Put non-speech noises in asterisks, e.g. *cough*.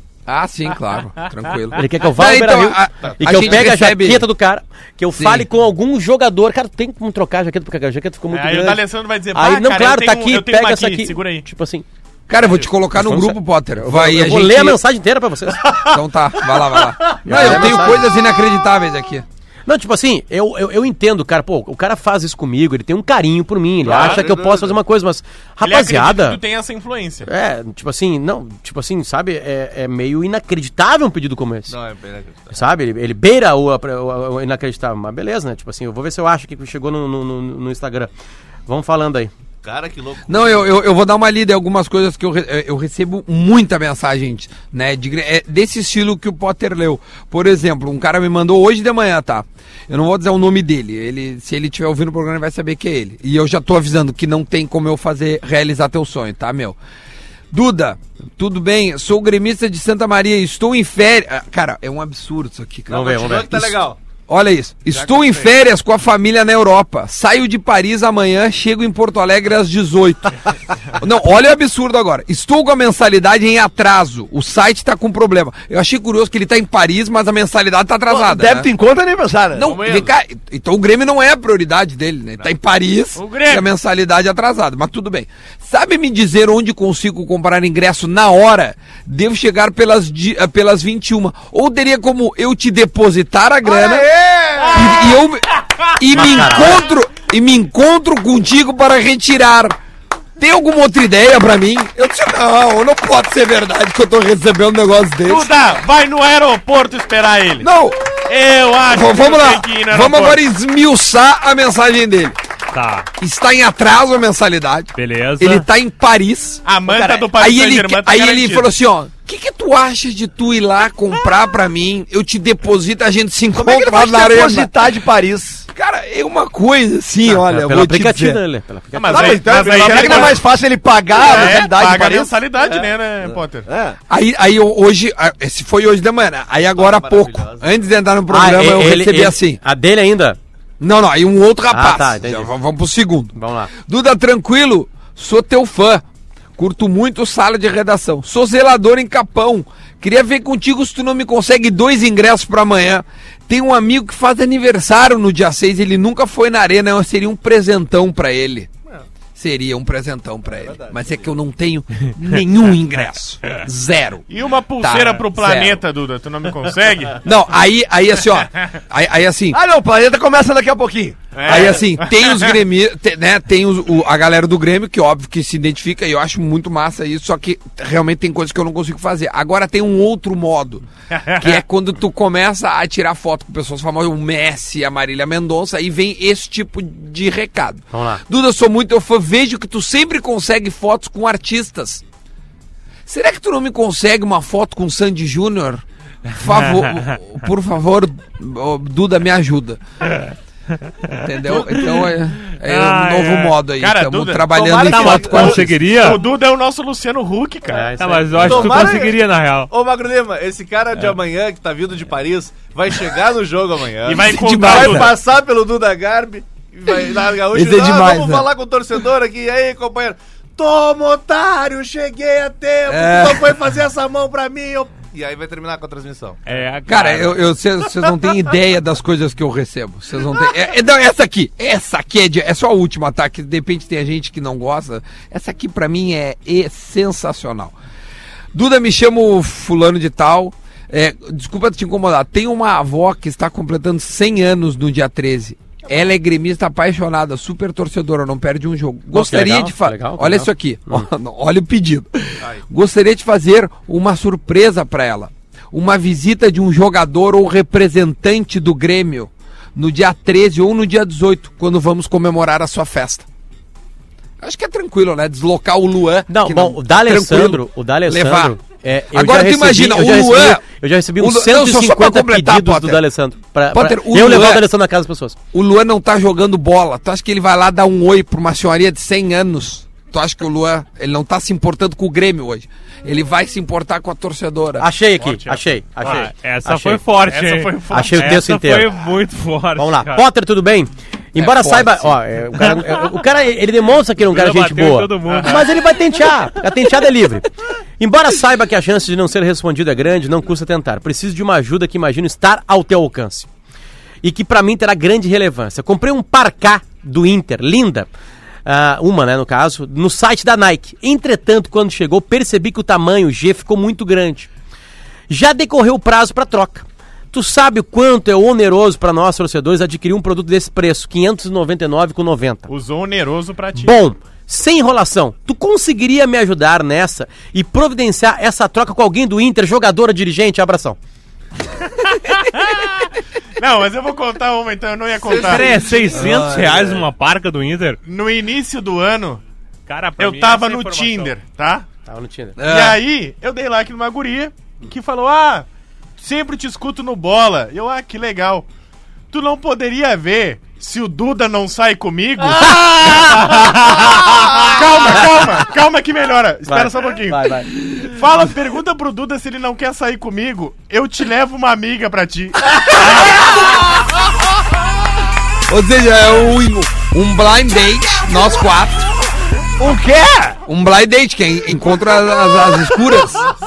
Ah, sim, *laughs* claro. tranquilo. Ah, Ele quer que eu vá ao então, Não, Beira-Rio a- e a que eu gente pegue recebe- a jaqueta do cara, que eu Sim. fale com algum jogador. Cara, tem como trocar a jaqueta, porque a jaqueta ficou muito É, aí o grande. D'Alessandro vai dizer, Aí, "Bah, não, "Ah, cara, claro, eu tá tenho- um, aqui, eu tenho pega uma essa aqui, aqui. segura aí. Tipo assim, Cara, eu vou te colocar no Vamos grupo, ser- Potter. Vai, eu a vou gente... *laughs* ler a mensagem inteira pra vocês. *laughs* Então tá, vai lá, vai lá. Não, eu tenho coisas inacreditáveis aqui. Não, tipo assim, eu, eu, eu entendo, cara, pô, o cara faz isso comigo, ele tem um carinho por mim, ele Claro, acha que eu posso fazer uma coisa, mas, Ele acredita rapaziada... que tu tem essa influência. É, tipo assim, não, tipo assim, sabe, é, é meio inacreditável um pedido como esse. Não, é bem inacreditável. Sabe? Ele, ele beira o, apre- o- o inacreditável, mas beleza, né? Tipo assim, eu vou ver se eu acho o que que chegou no, no, no- no Instagram. Vamos falando aí. Cara, que louco. Não, eu, eu, eu vou dar uma lida em algumas coisas que eu, re- eh, eu recebo muita mensagem, né? de gre- é desse estilo que o Potter leu. Por exemplo, um cara me mandou hoje de manhã, tá? Eu não vou dizer o nome dele. Ele, se ele estiver ouvindo o programa, ele vai saber que é ele. E eu já tô avisando que não tem como eu fazer realizar teu sonho, tá, meu? Duda, tudo bem? Sou gremista de Santa Maria, e estou em férias. Ah, Cara, é um absurdo isso aqui, cara. Vamos ver, vamos ver. Continua que tá legal. Olha isso. Estou em férias com a família na Europa. Saio de Paris amanhã, chego em Porto Alegre às 18. Não, olha o absurdo agora. Estou com a mensalidade em atraso. O site tá com problema. Eu achei curioso que ele tá em Paris, mas a mensalidade tá atrasada. né? Débito em conta nem pensar, né? Não, Vamos vem cá, então o Grêmio não é a prioridade dele, né? Ele tá em Paris O Grêmio. e a mensalidade é atrasada, mas tudo bem. Sabe me dizer onde consigo comprar ingresso na hora? Devo chegar pelas, di- eh, pelas 21. Ou teria como eu te depositar a grana e, e eu me- e me encontro e me encontro contigo para retirar. Tem alguma outra ideia pra mim? Eu disse, não, não pode ser verdade que eu tô recebendo um negócio desse. Duda, vai no aeroporto esperar ele. Não, Eu acho v- vamos tu lá. tem que ir né, no Vamos agora aeroporto. esmiuçar a mensagem dele. Tá, está em atraso a mensalidade. beleza. É, Ele tá em Paris. A manta do Paris Aí ele, Saint-Germain tá aí ele garantida. falou assim, ó, o que, que tu acha de tu ir lá comprar pra mim? Eu te deposito, a gente se Como encontra é que ele lá pode na arena. depositar de Paris? Cara, é uma coisa assim, olha, eu pelo vou te aplicativo, né, dizer. Lelê? Pelo Ah, aplicativo. mas, Tá, aí, mas então, mas aí será ele que não um- é mais fácil ele pagar a é, mensalidade de paga a Paris? mensalidade, né, né, Potter? É. Aí, aí hoje, ah, esse foi hoje da manhã, né? aí agora há pouco, maravilhosa. antes de entrar no programa, Ah, eu ele- recebi ele- assim. A dele ainda? Não, não, aí um outro rapaz. tá, entendi. Já v- vamos pro segundo. Vamos lá. Duda, tranquilo, sou teu fã. Curto muito sala de redação. Sou zelador em Capão. Queria ver contigo se tu não me consegue dois ingressos pra amanhã. Tem um amigo que faz aniversário no dia 6, ele nunca foi na arena, eu seria um presentão pra ele. Seria um presentão pra ele. Mas é que eu não tenho nenhum ingresso. Zero. E uma pulseira Tá, pro planeta, Duda, tu não me consegue? Não, aí, aí assim, ó. Aí, aí assim. Ah, não, o planeta começa daqui a pouquinho. É. Aí assim, tem os gremistas, né? Tem os- o- a galera do Grêmio, que óbvio que se identifica, e eu acho muito massa isso, só que realmente tem coisas que eu não consigo fazer. Agora tem um outro modo, que é quando tu começa a tirar foto com pessoas famosas, o Messi, a Marília Mendonça, aí vem esse tipo de recado. Vamos lá. Duda, eu sou muito eu fã, vejo que tu sempre consegue fotos com artistas. Será que tu não me consegue uma foto com o Sandy Júnior? Favor, por favor, ô, Duda, me ajuda. Entendeu? Então é, é Ah, um novo é. modo aí. Cara, Estamos Duda, trabalhando tomara em Tá, mas foto tu com a gente. conseguiria? O Duda é o nosso Luciano Huck, cara. É, isso Tá, aí. mas eu acho que tu Tomara- conseguiria, na real. Ô, Magro Lima, esse cara É. de amanhã que tá vindo de Paris vai chegar no jogo amanhã. E vai Esse encontrar demais, Vai né? o Duda. passar pelo Duda Garbi. e Vai *laughs* na Gaúcha. Esse é Ah, demais, vamos né? falar com o torcedor aqui. E aí, companheiro? Toma, otário, cheguei a tempo. É. Tu não foi fazer essa mão pra mim. eu-" E aí vai terminar com a transmissão. É, Cara, eu- eu- cês- vocês não têm ideia das coisas que eu recebo. Vocês não têm. É, é, não, essa aqui, essa aqui é, de- é só a última, tá? Que de repente tem gente que não gosta. Essa aqui pra mim é, é sensacional. Duda, me chamo Fulano de Tal. É, desculpa te incomodar. Tem uma avó que está completando 100 anos no dia 13. Ela é gremista apaixonada, super torcedora, não perde um jogo. Gostaria legal, de fazer. legal, Olha que legal. Hum. isso aqui. *laughs* Olha o pedido. Gostaria de fazer uma surpresa para ela. Uma visita de um jogador ou representante do Grêmio no dia 13 ou no dia 18, quando vamos comemorar a sua festa. Acho que é tranquilo, né? Deslocar o Luan. Não, que bom, o D'Alessandro, tranquilo, o D'Alessandro... levar. É, eu Agora tu já recebi- imagina, eu já o Luan... recebi- eu já recebi o uns Lu- não, só- só pra 150 completar, pedidos do Potter. D'Alessandro. Pra, pra Potter, o eu levar Luan- o D'Alessandro na casa das pessoas. O Luan não tá jogando bola. Tu acha que ele vai lá dar um oi pra uma senhorinha de 100 anos? Tu acha que o Luan, ele não tá se importando com o Grêmio hoje? Ele vai se importar com a torcedora. Achei aqui, Forte, achei, achei. Ah, essa achei. foi forte, Essa hein? foi forte. Achei o texto Essa inteiro. foi muito forte. Vamos lá. cara. Potter, tudo bem? Embora É, pode, saiba, sim. ó, é, o, cara, é, o cara, ele demonstra que ele é um cara Ele gente bateu em boa. todo mundo. Mas ele vai tentear. A tenteada é livre. Embora saiba que a chance de não ser respondido é grande, não custa tentar. Preciso de uma ajuda que imagino estar ao teu alcance. E que pra mim terá grande relevância. Comprei um parcá do Inter, linda. Ah, uma, né, no caso, no site da Nike. Entretanto, quando chegou, percebi que o tamanho G ficou muito grande já decorreu o prazo para troca. Tu Tu sabe o quanto é oneroso pra nós, torcedores, adquirir um produto desse preço, 599,90. Usou oneroso pra ti. Bom, sem enrolação, tu conseguiria me ajudar nessa e providenciar essa troca com alguém do Inter, jogadora, dirigente? Abração. Não, mas eu vou contar uma, então eu não ia contar. Peraí, é 600 reais uma parca do Inter? No início do ano, Cara, pra eu mim, é tava essa é no informação- Tinder, tá? Tava no Tinder. E aí, eu dei like numa guria que falou: Ah, sempre te escuto no bola. Eu, ah, que legal. Tu não poderia ver se o Duda não sai comigo? Ah! *laughs* calma, calma, calma que melhora. Espera só um pouquinho. Vai, vai. Fala, pergunta pro Duda se ele não quer sair comigo. Eu te levo uma amiga pra ti. Ou seja, é um, um blind date, nós quatro. O quê? Um blind date, que en- encontra as, as escuras.